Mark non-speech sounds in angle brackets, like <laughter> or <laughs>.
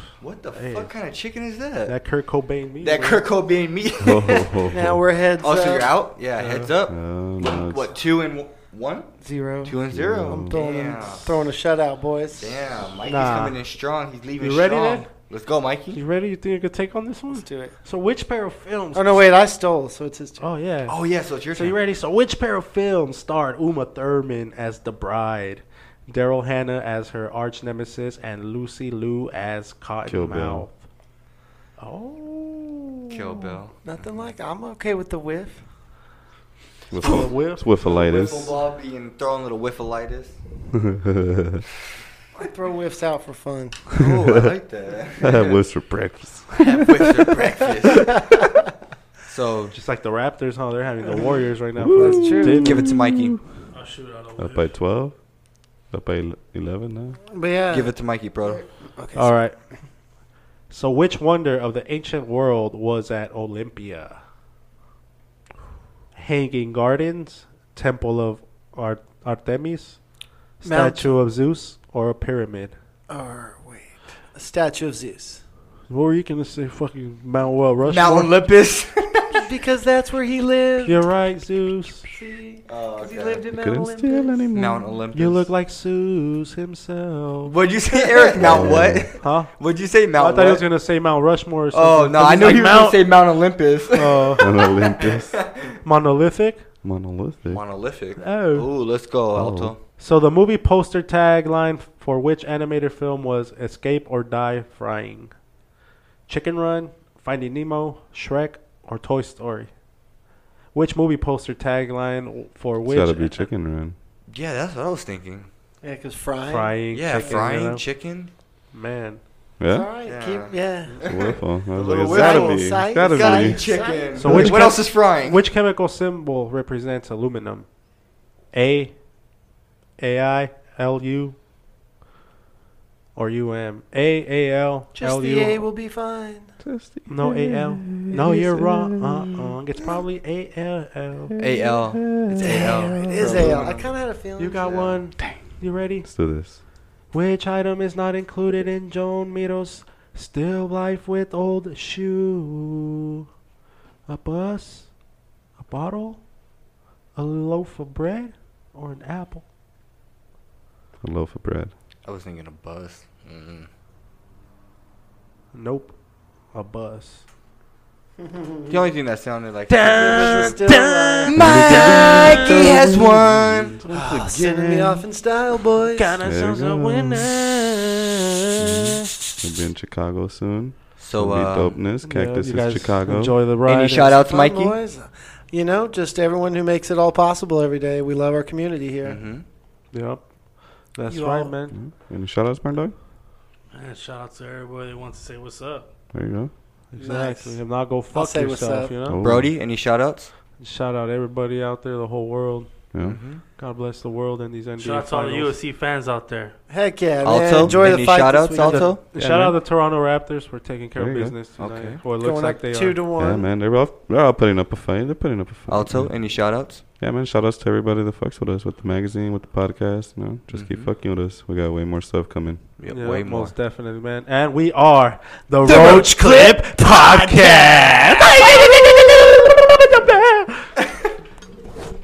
What the Hey. fuck kind of chicken is that? That, That Kurt Cobain meat. man. Kurt Cobain <laughs> meat. Oh, ho, ho, now ho. we're heads oh, up. so you're out? Yeah, heads up. Oh, what, no, it's- what, two and w- one? Zero. Two and zero. I'm throwing, Damn. throwing a shutout, boys. Damn, Mikey's Nah. coming in strong. He's leaving You ready strong. then? Let's go, Mikey. You ready? You think you could take on this one? Let's do it. So which pair of films? Oh no, wait, I stole, so it's his turn. Oh yeah. Oh, yeah, so it's your So turn. you ready? So which pair of films starred Uma Thurman as the bride, Daryl Hannah as her arch nemesis, and Lucy Liu as Kill Cottonmouth? Bill. Oh. Kill Bill. Nothing <laughs> like I'm okay with the whiff. With, Oh, whiff. it's whiffalitis. Wiffle ball being throwing little <laughs> whiffleitis. <laughs> I throw whiffs out for fun. Oh, I like <laughs> that. <laughs> I <laughs> had whiffs for breakfast. Have whiffs for breakfast. <laughs> so, Just like the Raptors, huh? They're having the Warriors right now. That's true. give it to Mikey. Oh shoot, I don't Up by 12? Up by ele- 11 now? But yeah, Give it to Mikey, bro. Okay, All right. So which wonder of the ancient world was at Olympia? Hanging gardens, temple of Ar- Artemis, Mount- statue of Zeus, or a pyramid? Or wait, a statue of Zeus. What were you gonna say? Fucking Mount Well Rushmore. Mount <laughs> Olympus. because that's where he lived. You're right, Zeus. See, Oh, 'Cause he okay. lived in You Mount couldn't steal Olympus. anymore. <laughs> Mount Olympus. You look like Zeus himself. What'd you say, <laughs> Eric? Mount what? Huh? What'd you say, Oh. I Mount thought he was what? gonna say Mount Rushmore. Or something. Oh, no, 'Cause I he's knew like, he was Mount going <laughs> to say Mount <laughs> Olympus. uh, An <laughs> Olympus. monolithic. Monolithic. Monolithic. <laughs> Oh. Ooh, let's go, Alto. So the movie poster tagline for which animated film was "Escape or Die Frying"? Chicken Run, Finding Nemo, Shrek, or Toy Story? Which movie poster tagline for It's which? gotta be chicken run. Yeah, that's what I was thinking. Yeah, because frying. Frying. Yeah, chicken, frying you know? chicken. Man. It's Yeah? all right. Yeah. Keep yeah. It's a Wiffle. I was like, little it's gotta wiffle. be. Sight, It's gotta sight. be. Chicken. So which what com- else is frying? Which chemical symbol represents aluminum? A, A I L U, or U M? A A L Just L the A U will be fine. No A L. No, you're wrong. Uh uh It's probably A L L. AL. It's AL. It is Bro. ale. I kind of had a feeling. You got one. You ready? Let's do this. Which item is not included in Joan Mito's Still Life with Old Shoe? A bus? A bottle? A loaf of bread? Or an apple? A loaf of bread. I was thinking a bus. Mm-hmm. Mm-mm. Nope. A bus. The only thing that sounded like This is still alive. Mikey has won. Oh, sending me off in style, boys. Kinda There sounds it a goes. winner. We'll be in Chicago soon. So We'll be uh, dopeness. Yeah, Cactus you is guys Chicago. Enjoy the ride. any and shout outs, Fun Mikey? boys. You know, just everyone who makes it all possible every day. We love our community here. Mhm. Yep. That's You right, all- man. Hmm? Any shout outs, Burn Dog? Man, shout out to everybody that wants to say what's up. There you go. Exactly. If not, go fuck say what's yourself, up. you know? Oh, Brody, any shout outs? Shout out everybody out there, the whole world. Oh. Yeah. Mm-hmm. God bless the world and these NBA Shout out to all the finals. UFC fans out there. Heck yeah, man. Also, Enjoy any the fight. shout this outs? weekend. Also, And Yeah, Shout out man. the Toronto Raptors for taking care of There you go. business tonight. Okay. Or it looks Going like up they two are. to one. Yeah, man. They're all, they're all putting up a fight. They're putting up a fight. also, man. any shout outs? Yeah, man. Shout outs to everybody that fucks with us with the magazine, with the podcast. You know, just keep Mhm. fucking with us. We got way more stuff coming. Yeah, Yeah, way more. most definitely, man. And we are the, Roach, Clip Podcast.